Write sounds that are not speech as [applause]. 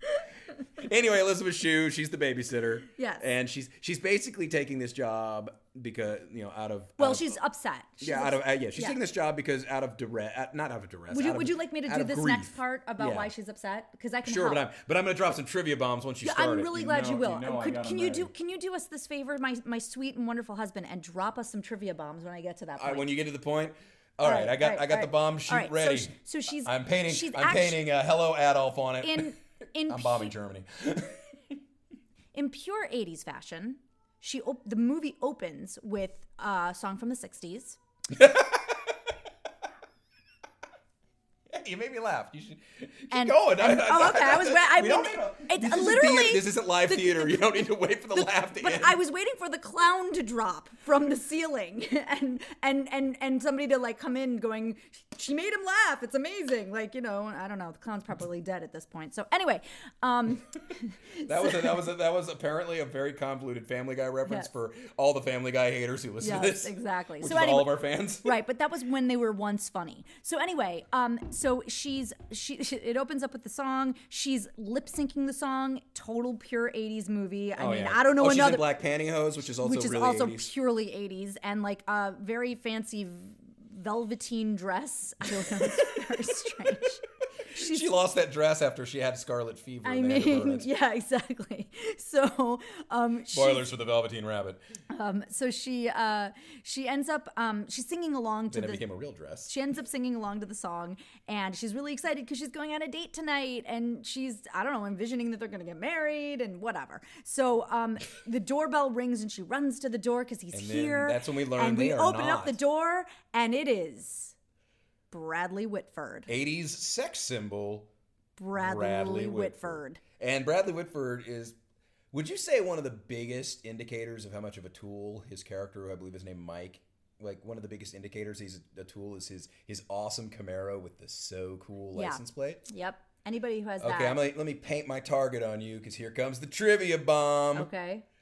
anyway, Elizabeth Shue, she's the babysitter. Yes. And she's she's basically taking this job because, you know, out of out well, of- she's upset. She's yeah, out of uh, yeah, she's yeah. taking this job because out of duress, uh, not out of duress. Would you, out of- would you like me to out do of this grief. next part about Yeah. why she's upset? Because I can Sure, help. but I'm but I'm gonna drop some trivia bombs once you Yeah, start. I'm it. really glad you know- will. know I Could, got 'em can you ready. do can you do us this favor, my my sweet and wonderful husband, and drop us some trivia bombs when I get to that All point? right, when you get to the point. all right, I got all I got right. the bomb All sheet right, so ready. sh- so she's- I'm painting she's I'm actu- painting a hello Adolf on it. in in [laughs] I'm bombing Germany. [laughs] in pure 80s fashion she op- the movie opens with a song from the 60s you made me laugh. You should keep And- going. [laughs] and- oh, okay, I was wa- I we don't mean, need a- it's this isn't literally- theater. This isn't live the- theater. you don't need to wait for the, the- laugh to but end. I was waiting for the clown to drop from the ceiling [laughs] and and and and somebody to like come in going she made him laugh it's amazing like you know I don't know the clown's probably dead at this point so anyway [laughs] um that was a, that was a, that was apparently a very convoluted Family Guy reference Yes. for all the Family Guy haters who listen to Yes, this. exactly. Which So is all anyway- of our fans. right but that was when they were once funny so anyway um so she's she, [laughs] she- it opens up with the song she's lip syncing the song total pure 80s movie I [laughs] Oh, mean yeah. I don't know oh, She's another in black pantyhose, which is also which is really also 80s. purely 80s and like a very fancy velveteen dress. [laughs] I don't know, it's very strange. She's, She lost that dress after she had scarlet fever. I and they had to burn mean, [laughs] it. yeah, exactly. [laughs] So, um, she- spoilers for the Velveteen Rabbit. so she uh, she ends up um, she's singing along to Then it the became a real dress. she ends up singing along to the song and she's really excited because she's going on a date tonight and she's i don't know envisioning that they're going to get married and whatever so um, the doorbell rings and she runs to the door because he's And then here that's when we learn and they we are open up not. the door and it is bradley whitford 80s sex symbol bradley, Bradley whitford. Whitford. And Bradley Whitford is, would you say, one of the biggest indicators of how much of a tool his character, who I believe his name Mike, like one of the biggest indicators he's a tool is his his awesome Camaro with the so cool Yeah. license plate. yep anybody who has Okay, that I'm gonna, let me paint my target on you because here comes the trivia bomb. okay